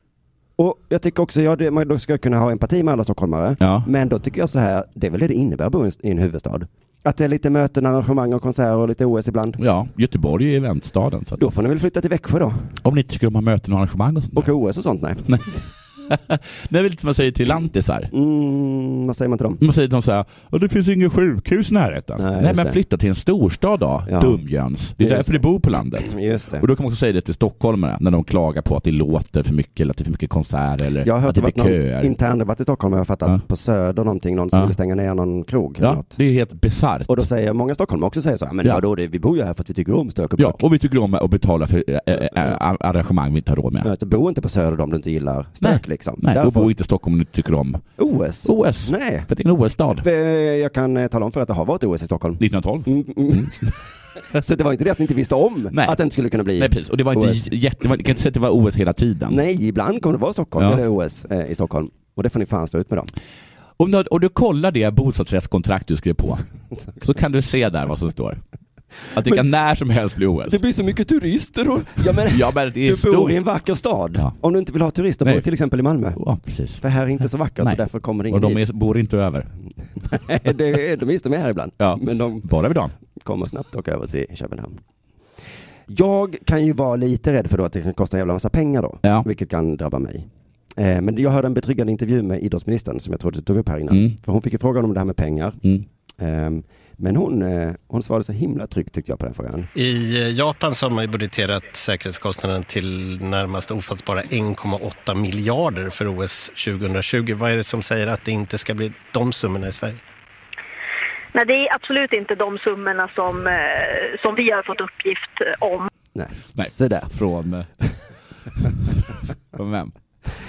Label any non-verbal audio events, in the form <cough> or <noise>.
Och jag tycker också, ja, det, man då ska kunna ha empati med alla stockholmare. Men då tycker jag så här, det är väl det det innebär att bo i en- i en huvudstad. Att det är lite möten, arrangemang och konserter och lite OS ibland. Ja, Göteborg är ju eventstaden. Så att... Då får ni väl flytta till Växjö då. Om ni inte tycker om att ha möten och arrangemang och sånt Och OS <laughs> och sånt, nej. Det är väl lite som man säger till lantisar. Mm, vad säger man till dem? Man säger till dem så här, "Ja, det finns inget sjukhus i närheten. Nej, just men det. flytta till en storstad då, Ja. dumjöns. Det är Just därför du bor på landet. Just det. Och då kan man också säga det till stockholmare när de klagar på att det låter för mycket eller att det är för mycket konserter eller Jag har att hört det att blir det var köer. någon interndebatt i Stockholm, jag har fattat, på Söder någonting, någon som Ja. ville stänga ner någon krog. eller Ja, något. det är helt bisarrt. Och då säger många stockholmare också säger så, "Ja, men Ja. vadå, det, vi bor ju här för att vi tycker om stök och Ja, och vi tycker om att betala för eh, eh, eh, arrangemang vi inte har råd med. ja. alltså, Bo inte på Söder om du inte gillar stök liksom. Nej, och Därför- bo inte i Stockholm om du inte tycker om OS? OS. Nej. För det är en OS-stad. För, eh, Jag kan eh, tala om för er att det har varit OS i Stockholm. 1912. Så det var inte det att ni inte visste om att det inte skulle kunna bli Nej, precis. Och det var inte OS. j- jätte... Man kan inte säga att det var OS hela tiden. Nej, ibland kommer det vara Stockholm, Ja. Alltså- eller OS eh, i Stockholm. Och det får ni fan stå ut med dem. Om du, och du kollar det bostadsrättskontrakt du skrev på, så kan du se där vad som står. Att det kan när som helst bli OS. blir så mycket turister och... Ja men, Ja, men det är du stort. bor i en vacker stad. Ja. Om du inte vill ha turister, bor Nej. du till exempel i Malmö. Ja, precis. För här är inte så vackert Nej. och därför kommer det Och ingen de hit. är, bor inte över. Nej, <laughs> det är, de visst, de är här ibland. Ja, Men de bara över dagen. kommer snabbt åka över till Köpenhamn. Jag kan ju vara lite rädd för då att det kan kosta en jävla massa pengar då, vilket kan drabba mig. Eh, Men jag hörde en betryggande intervju med idrottsministern som jag tror du tog upp här innan. Mm. För hon fick ju frågan om det här med pengar. Mm. Eh, Men hon, eh, hon svarade så himla tryggt tyckte jag på den frågan. I Japan så har man ju budgeterat säkerhetskostnaden till närmast ofattbara 1,8 miljarder för OS 2020. Vad är det som säger att det inte ska bli de summorna i Sverige? Nej, det är absolut inte de summorna som, eh, som vi har fått uppgift om. Nej, sådär. Från... eh, Från vem?